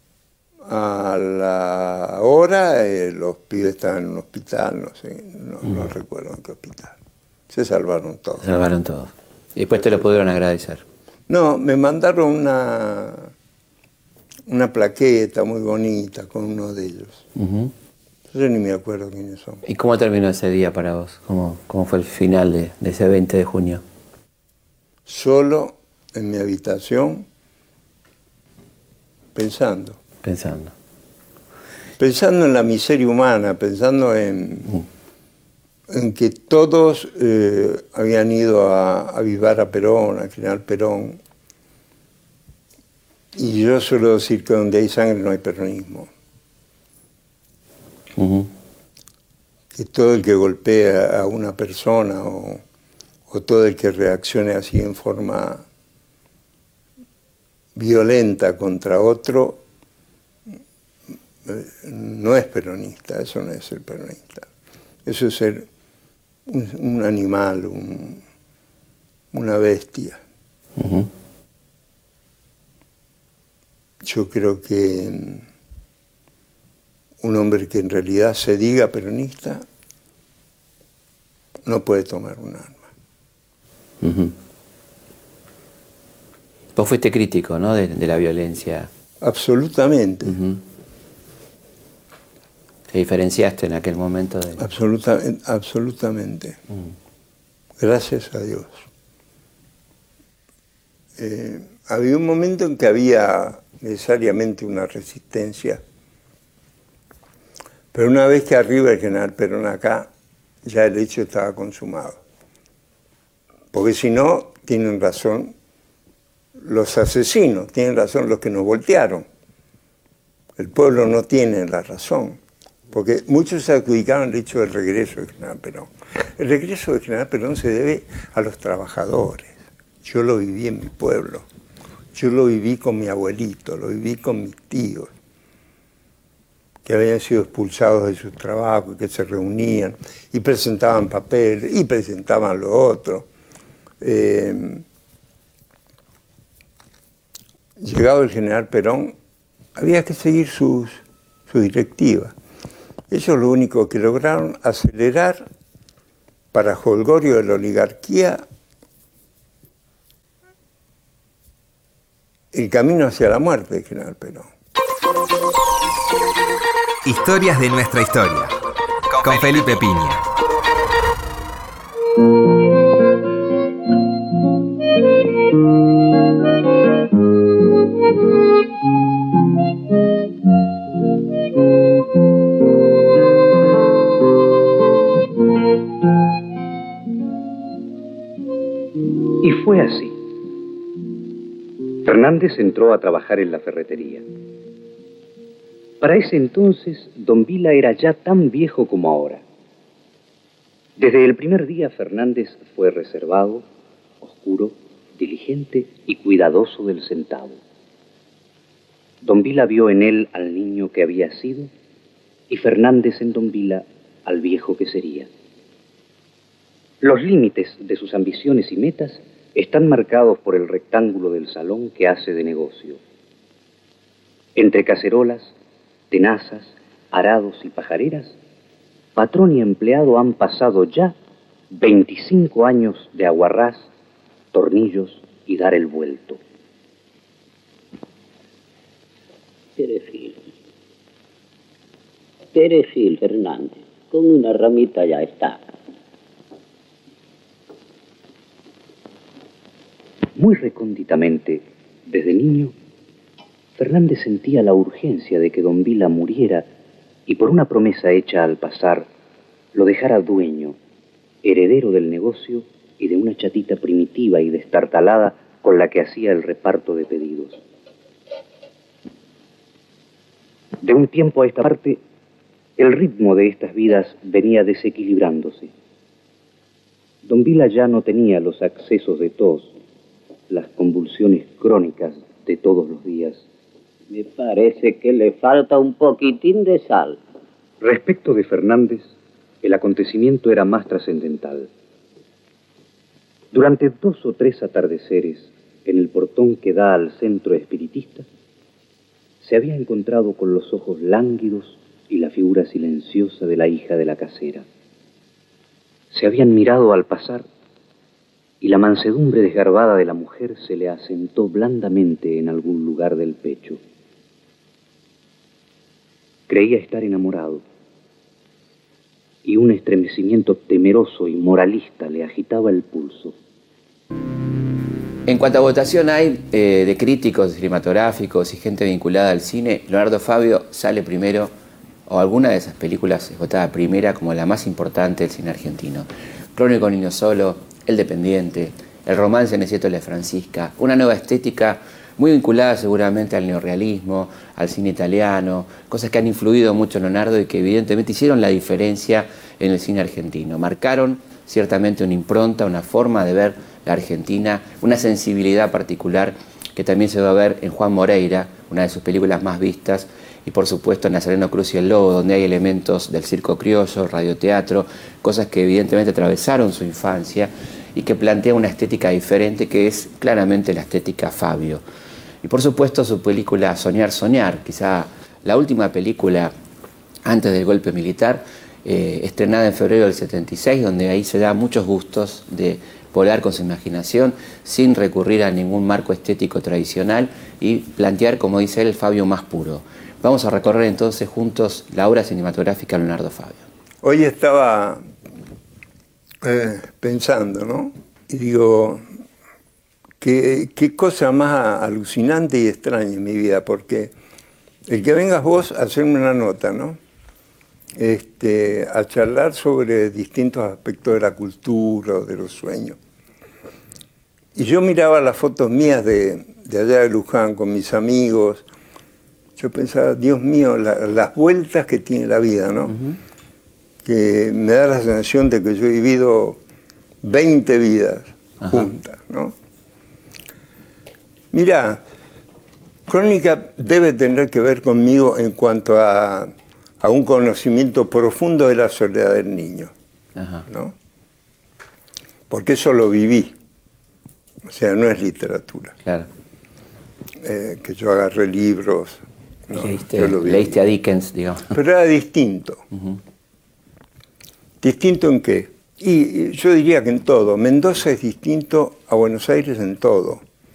a la hora eh, los pibes estaban en un hospital, no sé, no, no recuerdo en qué hospital. Se salvaron todos. Salvaron todos. Y después te lo pudieron agradecer. No, me mandaron una, una plaqueta muy bonita con uno de ellos. Yo ni me acuerdo quiénes son. ¿Y cómo terminó ese día para vos? ¿Cómo, cómo fue el final de, de ese 20 de junio? Solo en mi habitación, pensando. Pensando. Pensando en la miseria humana, pensando en, en que todos eh, habían ido a, a vivar a Perón, a General Perón. Y yo suelo decir que donde hay sangre no hay peronismo. Que todo el que golpea a una persona o, o todo el que reaccione así en forma violenta contra otro no es peronista, eso no es ser peronista. Eso es ser un, un animal, un, una bestia. Yo creo que un hombre que en realidad se diga peronista no puede tomar un arma. Vos fuiste crítico, ¿no? De, de la violencia. Absolutamente. Te diferenciaste en aquel momento de... Absoluta, absolutamente. Gracias a Dios. Eh, había un momento en que había necesariamente una resistencia, pero una vez que arriba el general Perón acá, ya el hecho estaba consumado. Porque si no, tienen razón los asesinos, tienen razón los que nos voltearon. El pueblo no tiene la razón, porque muchos se adjudicaron el hecho del regreso del general Perón. El regreso del general Perón se debe a los trabajadores. Yo lo viví en mi pueblo, yo lo viví con mi abuelito, lo viví con mis tíos, que habían sido expulsados de sus trabajos, que se reunían y presentaban papeles y presentaban lo otro. Eh, llegado el general Perón, había que seguir sus, su directiva. Ellos lo único que lograron acelerar para Holgorio de la oligarquía el camino hacia la muerte del general Perón. Historias de nuestra historia. Con Felipe Piña. Fernández entró a trabajar en la ferretería. Para ese entonces, don Vila era ya tan viejo como ahora. Desde el primer día Fernández fue reservado, oscuro, diligente y cuidadoso del centavo. Don Vila vio en él al niño que había sido y Fernández en Don Vila al viejo que sería. Los límites de sus ambiciones y metas están marcados por el rectángulo del salón que hace de negocio. Entre cacerolas, tenazas, arados y pajareras, patrón y empleado han pasado ya 25 años de aguarrás, tornillos y dar el vuelto. Perejil. Perejil, Fernández. Con una ramita ya está. Muy recónditamente, desde niño, Fernández sentía la urgencia de que don Vila muriera y por una promesa hecha al pasar, lo dejara dueño, heredero del negocio y de una chatita primitiva y destartalada con la que hacía el reparto de pedidos. De un tiempo a esta parte, el ritmo de estas vidas venía desequilibrándose. Don Vila ya no tenía los accesos de tos, las convulsiones crónicas de todos los días. Me parece que le falta un poquitín de sal. Respecto de Fernández, el acontecimiento era más trascendental. Durante dos o tres atardeceres, en el portón que da al centro espiritista, se había encontrado con los ojos lánguidos y la figura silenciosa de la hija de la casera. Se habían mirado al pasar y la mansedumbre desgarbada de la mujer se le asentó blandamente en algún lugar del pecho. Creía estar enamorado. Y un estremecimiento temeroso y moralista le agitaba el pulso. En cuanto a votación hay eh, de críticos cinematográficos y gente vinculada al cine, Leonardo Fabio sale primero, o alguna de esas películas es votada primera como la más importante del cine argentino. Crónico Niño Solo, El Dependiente, El Romance de la Francisca, una nueva estética muy vinculada seguramente al neorrealismo, al cine italiano, cosas que han influido mucho en Leonardo y que evidentemente hicieron la diferencia en el cine argentino. Marcaron ciertamente una impronta, una forma de ver la Argentina, una sensibilidad particular que también se va a ver en Juan Moreira, una de sus películas más vistas, y por supuesto en Nazareno Cruz y el Lobo, donde hay elementos del circo criollo, radioteatro, cosas que evidentemente atravesaron su infancia y que plantea una estética diferente que es claramente la estética Fabio. Y por supuesto su película Soñar, Soñar, quizá la última película antes del golpe militar, eh, estrenada en febrero del 76, donde ahí se da muchos gustos de volar con su imaginación sin recurrir a ningún marco estético tradicional y plantear, como dice él, el Fabio más puro. Vamos a recorrer entonces juntos la obra cinematográfica Leonardo Fabio. Hoy estaba eh, pensando, ¿no? Y digo, qué, cosa más alucinante y extraña en mi vida, porque el que vengas vos a hacerme una nota, ¿no? este, a charlar sobre distintos aspectos de la cultura o de los sueños. Y yo miraba las fotos mías de, allá de Luján con mis amigos. Yo pensaba, Dios mío, las vueltas que tiene la vida, ¿no? Que me da la sensación de que yo he vivido 20 vidas juntas, ¿no? Mira, Crónica debe tener que ver conmigo en cuanto a a un conocimiento profundo de la soledad del niño. ¿no? Porque eso lo viví. O sea, no es literatura. Claro. Eh, que yo agarré libros. leíste, a Dickens, digamos. Pero era distinto. ¿Distinto en qué? Y yo diría que en todo. Mendoza es distinto a Buenos Aires en todo.